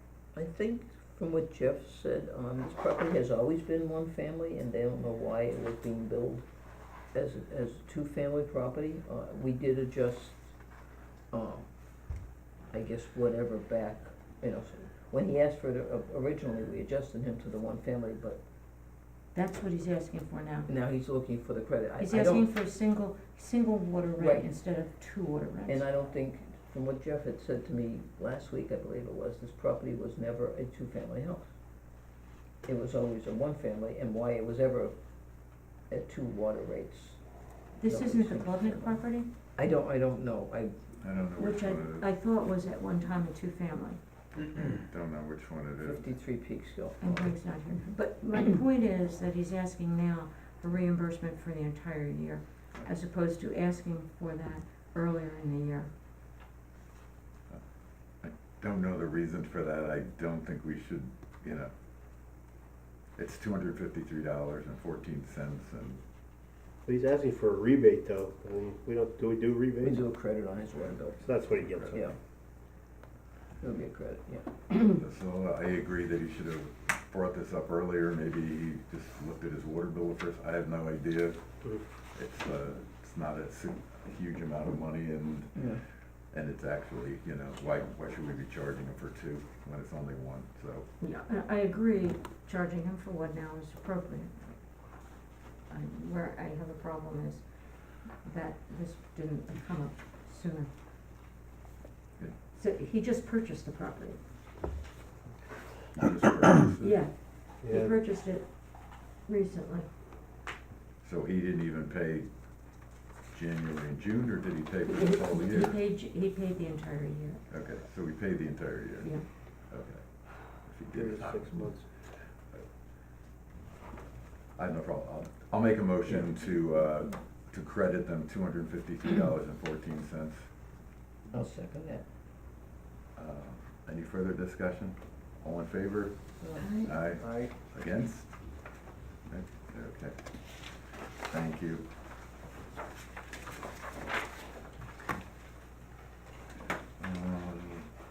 I think from what Jeff said, um, this property has always been one family and they don't know why it was being billed as, a- as a two-family property. Uh, we did adjust, um, I guess whatever back, you know, so when he asked for it o- originally, we adjusted him to the one family, but That's what he's asking for now. now he's looking for the credit. I, He's I don't, asking for a single, single water rate Right. instead of two water rates. and I don't think, from what Jeff had said to me last week, I believe it was, this property was never a two-family house. It was always a one-family, and why it was ever at two water rates, This No, isn't the single Klubnik family. property, I don't, I don't know, I, I don't know which which one I, I thought was at one time a two-family, it is, don't know which one it is. fifty-three Peekskill. and Greg's not here. But my point is that he's asking now for reimbursement for the entire year, as opposed to asking for that earlier in the year. Don't know the reason for that. I don't think we should, you know. It's two hundred fifty-three dollars and fourteen cents and But he's asking for a rebate, though, I mean, we don't, do we do We rebates? do a credit on his water bill, So that's what he gets. yeah. It'll be a credit, yeah. So I agree that he should have brought this up earlier, maybe he just looked at his water bill first, I have no idea. Mhm. It's, uh, it's not a si- a huge amount of money and, Yeah. and it's actually, you know, why, why should we be charging him for two when it's only one, so. Yeah, I, I agree, charging him for one now is appropriate. And where I have a problem is that this didn't come up sooner. Yeah. So he just purchased the property, he just purchased it. yeah, he Yeah, purchased it recently, So he didn't even pay January and June, or did he pay for the whole he year? paid, he paid the entire year, Okay, so we paid the entire year, yeah. okay. If he three did to it, I- six months. I have no problem. I'll, I'll make a motion to, uh, to credit them two hundred and fifty-three dollars and fourteen cents. I'll second that. Uh, Any further discussion? All in favor? Aye. I, Against? Okay, Okay. Thank you. Um,